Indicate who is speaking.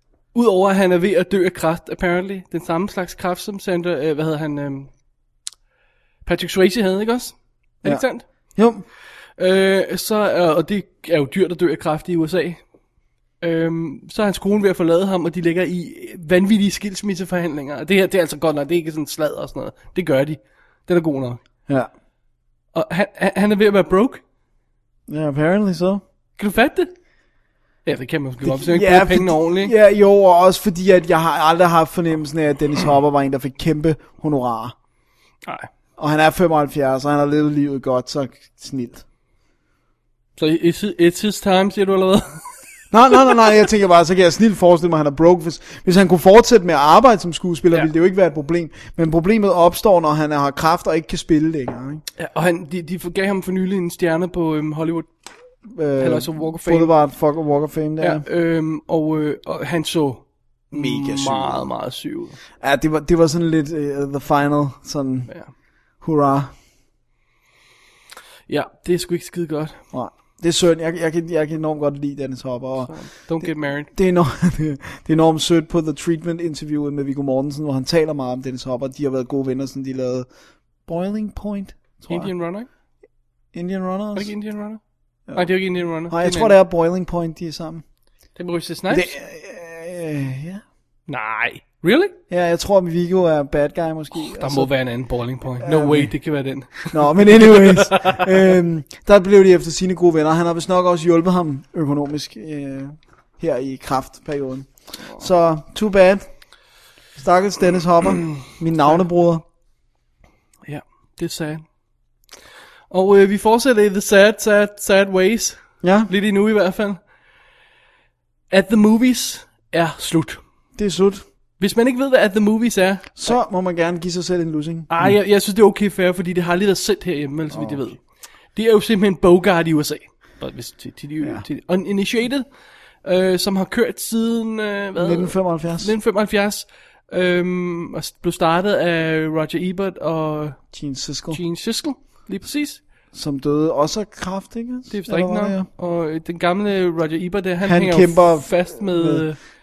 Speaker 1: Udover at han er ved at dø af kræft, apparently. Den samme slags kræft, som Sandra, øh, hvad hedder han, øh, Patrick Swayze havde, ikke også? Er det
Speaker 2: Ja.
Speaker 1: ikke sandt?
Speaker 2: Jo,
Speaker 1: Øh, så, er- og det er jo dyrt at dø af kræft i USA. Øh, så er hans kone ved at forlade ham, og de ligger i vanvittige skilsmisseforhandlinger. Og det her, det er altså godt nok, det er ikke sådan slad og sådan noget. Det gør de. Den er god nok.
Speaker 2: ja.
Speaker 1: Og han, han- han er ved at være broke.
Speaker 2: Ja, apparently so.
Speaker 1: Kan du fatte det? Ja, det kan man sgu godt, hvis man ikke
Speaker 2: Ja,
Speaker 1: bruger pengene
Speaker 2: fordi-
Speaker 1: ordentligt. ikke?
Speaker 2: Ja, jo, og også fordi, at jeg har aldrig haft fornemmelsen af, at Dennis Hopper var en, der fik kæmpe honorarer.
Speaker 1: Nej.
Speaker 2: Og han er 75, og han har levet livet godt, så snilt.
Speaker 1: Så it's, it's his time, siger du eller hvad?
Speaker 2: Nej, nej, nej, nej, jeg tænker bare, så kan jeg snilt forestille mig, at han er broke. Hvis, hvis han kunne fortsætte med at arbejde som skuespiller,
Speaker 1: Ja.
Speaker 2: ja. ville det jo ikke være et problem. Men problemet opstår, når han har kraft og ikke kan spille længere. Ikke?
Speaker 1: ja, og han, de, de gav ham for nylig en stjerne på øhm, Hollywood.
Speaker 2: Øh,
Speaker 1: Han er også Walk of Fame.
Speaker 2: Boulevard fuck Walk of Fame, der.
Speaker 1: Ja.
Speaker 2: Ja,
Speaker 1: Øhm, og, øh, og han så
Speaker 2: Mega syg.
Speaker 1: meget, meget syg ud.
Speaker 2: ja det, var, det var sådan lidt uh, the final, sådan
Speaker 1: Ja.
Speaker 2: hurra.
Speaker 1: ja, det er sgu ikke skide godt.
Speaker 2: Nej, det er synd. Jeg, jeg, kan, jeg kan enormt godt lide Dennis Hopper. Og
Speaker 1: Don't get married.
Speaker 2: det, er enormt, det er enormt sødt på The Treatment interviewet med Viggo Mortensen, hvor han taler meget om Dennis Hopper. De har været gode venner, siden de lavede Boiling Point, tror jeg.
Speaker 1: Indian Runner, ikke?
Speaker 2: Indian
Speaker 1: Var det
Speaker 2: Runners?
Speaker 1: ikke Indian Runner? Ja. Nej, det er jo ikke Indian Runner.
Speaker 2: Nej, jeg tror, det er Boiling Point, de er sammen.
Speaker 1: Det er med Røsted
Speaker 2: Det,
Speaker 1: Snipes?
Speaker 2: øh, ja.
Speaker 1: Nej. Really?
Speaker 2: ja, jeg tror, at Viggo er bad guy måske. Altså,
Speaker 1: Der må være en anden bowling point. No way, det kan være den.
Speaker 2: Nå, men anyways. øhm, der blev de efter sine gode venner. Han har vist nok også hjulpet ham økonomisk øh, her i kraftperioden. Så, too bad. Stakkels Dennis Hopper, min navnebror.
Speaker 1: Ja, det er sad. Og øh, vi fortsætter i The Sad, Sad, Sad Ways.
Speaker 2: Ja,
Speaker 1: Lidt endnu i hvert fald. At the Movies er slut.
Speaker 2: det er slut.
Speaker 1: Hvis man ikke ved, hvad At the Movies er,
Speaker 2: Så må man gerne give sig selv en lussing.
Speaker 1: ej, jeg, jeg synes, det er okay fair, fordi det har lige været sendt herhjemme, altså, okay. jeg ved. Det er jo simpelthen Bogart i USA. Bare Hvis, til, til, de, ja. til Uninitiated, øh, som har kørt siden... Øh, hvad?
Speaker 2: 1975.
Speaker 1: 1975. Øhm, og s- blev startet af Roger Ebert og
Speaker 2: Gene Siskel,
Speaker 1: Gene Siskel, lige præcis.
Speaker 2: som døde også af kraft, ikke?
Speaker 1: Det er vist
Speaker 2: Eller
Speaker 1: ikke
Speaker 2: var det,
Speaker 1: nok. Og øh, den gamle Roger Ebert, der, han,
Speaker 2: Han
Speaker 1: hænger jo
Speaker 2: kæmper
Speaker 1: fast med... øh,
Speaker 2: med-